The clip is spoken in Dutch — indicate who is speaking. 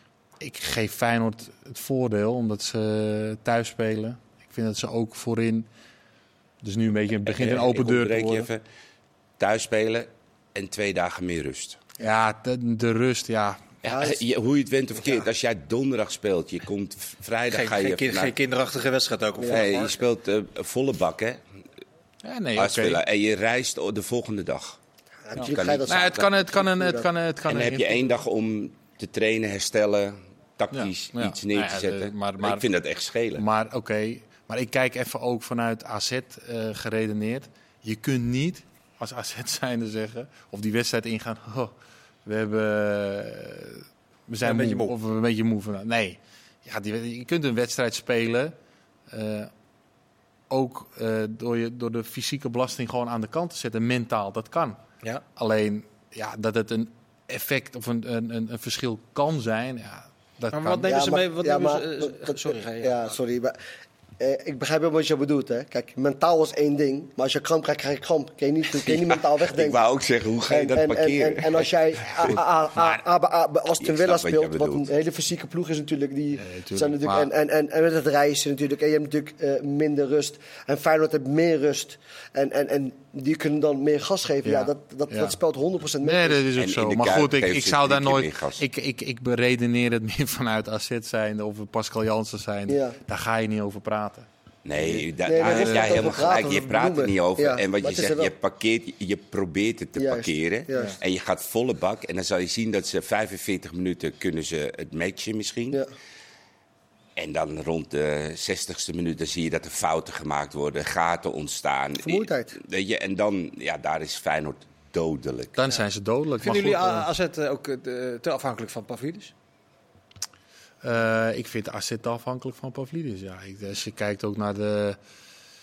Speaker 1: Ik geef Feyenoord het voordeel, omdat ze thuis spelen. Ik vind dat ze ook voorin... Dus nu een beetje, het begint een
Speaker 2: eh,
Speaker 1: open
Speaker 2: ik
Speaker 1: deur te worden.
Speaker 2: even. Thuis spelen en twee dagen meer rust.
Speaker 1: Ja, de, de rust, ja.
Speaker 2: Je- hoe je het went of verkeerd. Als jij donderdag speelt, je komt vrijdag
Speaker 3: Geen,
Speaker 2: ga je...
Speaker 3: geen, kind-
Speaker 2: naar-
Speaker 3: geen kinderachtige wedstrijd ook. Op
Speaker 2: nee, je speelt eh, volle bak, hè?
Speaker 1: ja nee, oké.
Speaker 2: Uitspelen. En je reist de volgende dag.
Speaker 4: Ja,
Speaker 2: kan niet.
Speaker 1: Nou, het kan, het kan een... Het kan, het kan
Speaker 2: en dan
Speaker 1: een
Speaker 2: heb je één dag om te trainen, herstellen, tactisch
Speaker 1: Ja, ja.
Speaker 2: iets neer te zetten.
Speaker 1: de- maar-
Speaker 2: Maar,
Speaker 1: maar-
Speaker 2: ik vind dat echt schelen.
Speaker 1: Maar oké, maar ik kijk even ook vanuit AZ eh, geredeneerd. Je kunt niet als AZ zijnde zeggen, of die wedstrijd ingaan, oh, we hebben, eh, we zijn
Speaker 3: Een
Speaker 1: moe,
Speaker 3: beetje moe.
Speaker 1: of we een beetje moe van. Nee, ja, die, je kunt een wedstrijd spelen, eh, ook eh, door, je, door de fysieke belasting gewoon aan de kant te zetten, mentaal, dat kan.
Speaker 3: Ja.
Speaker 1: Alleen, ja, dat het een effect of een, een, een, verschil kan zijn, ja, dat
Speaker 3: Maar
Speaker 1: kan.
Speaker 3: wat nemen ze mee? Wat
Speaker 4: ja,
Speaker 3: nemen
Speaker 4: maar
Speaker 3: ze, sorry, ga je.
Speaker 4: Ja, sorry. Maar eh, ik begrijp wel wat je bedoelt. Hè? Kijk, mentaal is één ding. Maar als je kramp krijgt, krijg je kramp. Kun je niet, kun je niet mentaal wegdenken.
Speaker 2: Ik wou ook zeggen, hoe ga je
Speaker 4: En-
Speaker 2: dat
Speaker 4: en,
Speaker 2: parkeren?
Speaker 4: En, en, en als jij Aston Villa
Speaker 2: wat
Speaker 4: speelt, wat een hele fysieke ploeg is natuurlijk. Die
Speaker 1: tuurlijk.
Speaker 4: zijn natuurlijk
Speaker 1: Maar-
Speaker 4: en, en, en, en met het reizen natuurlijk. En je hebt natuurlijk eh, minder rust. En Feyenoord heeft meer rust. En, en, en die kunnen dan meer gas geven. Ja,
Speaker 1: Ja.
Speaker 4: dat, dat,
Speaker 1: Ja.
Speaker 4: dat speelt 100% mee.
Speaker 1: Nee, dat is ook zo. Maar goed, ik, ik zou daar nooit. Ik, ik, ik beredeneer het meer vanuit AZ zijn of Pascal Jansen zijn.
Speaker 4: Ja.
Speaker 1: Daar ga je niet over praten.
Speaker 2: Nee, daar
Speaker 4: Nee,
Speaker 2: heb
Speaker 4: is
Speaker 2: jij helemaal gelijk. Je praat er niet over.
Speaker 4: Ja,
Speaker 2: en wat je zegt, je, parkeert, je probeert het te
Speaker 4: Juist,
Speaker 2: parkeren.
Speaker 4: juist.
Speaker 2: En je gaat volle bak. En dan zal je zien dat ze 45 minuten kunnen ze het matchen misschien.
Speaker 4: Ja.
Speaker 2: En dan rond de 60ste minuut dan zie je dat er fouten gemaakt worden, gaten ontstaan.
Speaker 4: Vermoeidheid.
Speaker 2: Weet je, en dan, ja, daar is Feyenoord dodelijk.
Speaker 1: Dan zijn ze dodelijk.
Speaker 3: Vinden jullie
Speaker 1: goed, eh,
Speaker 3: AZ eh, ook eh, te afhankelijk van Pavlidis?
Speaker 1: Eh, ik vind AZ afhankelijk van Pavlidis. Ja, als je kijkt ook naar de,